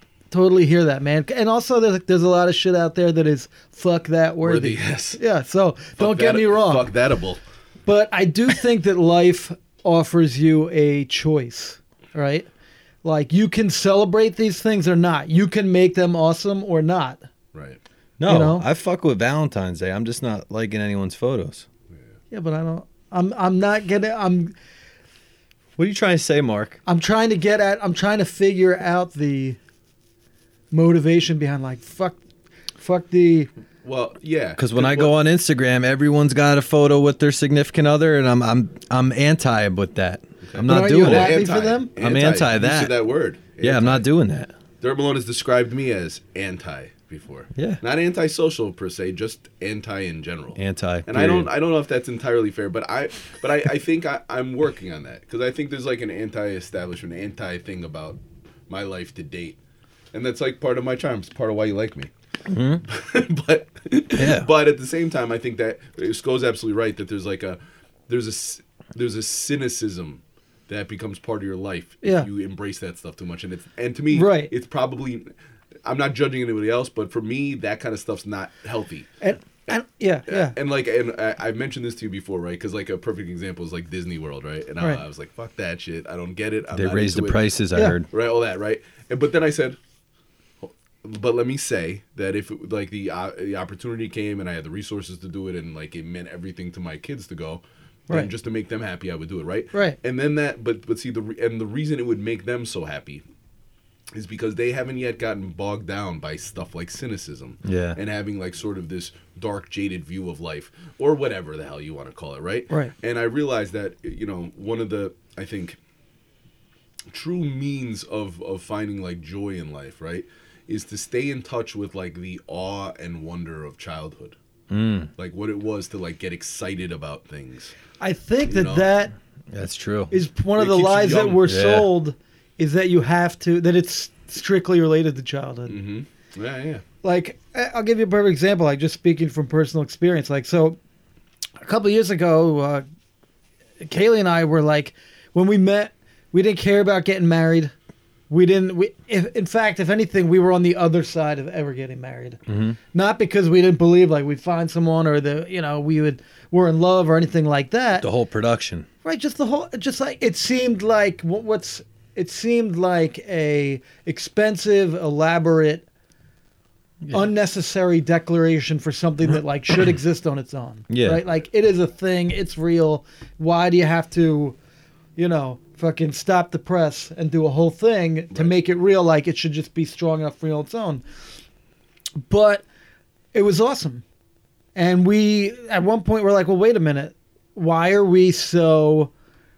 Totally hear that, man. And also, there's there's a lot of shit out there that is fuck that Worthy. worthy. Yes. Yeah, so don't Fuck get that- me wrong. Fuck thatable. But I do think that life offers you a choice, right? Like you can celebrate these things or not. You can make them awesome or not. Right. No, You know? I fuck with Valentine's Day. I'm just not liking anyone's photos. Yeah, but I don't. I'm I'm not gonna. I'm What are you trying to say, Mark? I'm trying to get at. I'm trying to figure out the motivation behind like fuck, fuck the Well, yeah. Because when I go on Instagram, everyone's got a photo with their significant other, and I'm I'm I'm anti with that. I'm But not are doing you it. happy for them? I'm anti You that. said that word. Yeah, I'm not doing that. Dermalone has described me as anti before. Yeah. Not antisocial per se, just anti in general. Anti. and I don't period. I don't know if that's entirely fair, but I but I, I think I, I'm working on that because I think there's like an anti-establishment, anti thing about my life to date, and that's like part of my charm. It's part of why you like me. but Mm-hmm. Yeah. but at the same time, I think that Sko's absolutely right that there's like a there's a c- there's a cynicism that becomes part of your life Yeah. if you embrace that stuff too much, and it's and to me Right. it's probably I'm not judging anybody else, but for me that kind of stuff's not healthy. and, and yeah yeah. And like, and I, I mentioned this to you before, right? Because like a perfect example is like Disney World, right? And Right. I, I was like, "Fuck that shit! I don't get it." I'm They not raised the into it." prices. I Yeah. heard. right? All that, right? And but then I said, but let me say that if it, like the uh, the opportunity came and I had the resources to do it, and like it meant everything to my kids to go. then Right. just to make them happy, I would do it, right? Right. And then that, but but see the re- and the reason it would make them so happy is because they haven't yet gotten bogged down by stuff like cynicism Yeah. and having like sort of this dark jaded view of life or whatever the hell you want to call it right Right. and i realized that you know one of the i think true means of of finding like joy in life right is to stay in touch with like the awe and wonder of childhood like what it was to like get excited about things I think that know. that That's true. is one of It the keeps you lies that young. we're Yeah. sold is that you have to that it's strictly related to childhood. Mm. Mm-hmm. yeah yeah Like I- I'll give you a perfect example. Like just speaking from personal experience. Like so, a couple of years ago, uh, Kaylee and I were like, when we met, we didn't care about getting married. We didn't. We, if, in fact, if anything, we were on the other side of ever getting married. Mm-hmm. Not because we didn't believe like we'd find someone or the you know we would were in love or anything like that. the whole production. Right, just the whole, just like it seemed like wh- what's it seemed like a expensive, elaborate, unnecessary declaration for something that like should exist on its own. Yeah. right. Like it is a thing. It's real. Why do you have to, you know, fucking stop the press and do a whole thing to make it real? Like it should just be strong enough for its own. But it was awesome. And we, at one point, were like, well, wait a minute. Why are we so,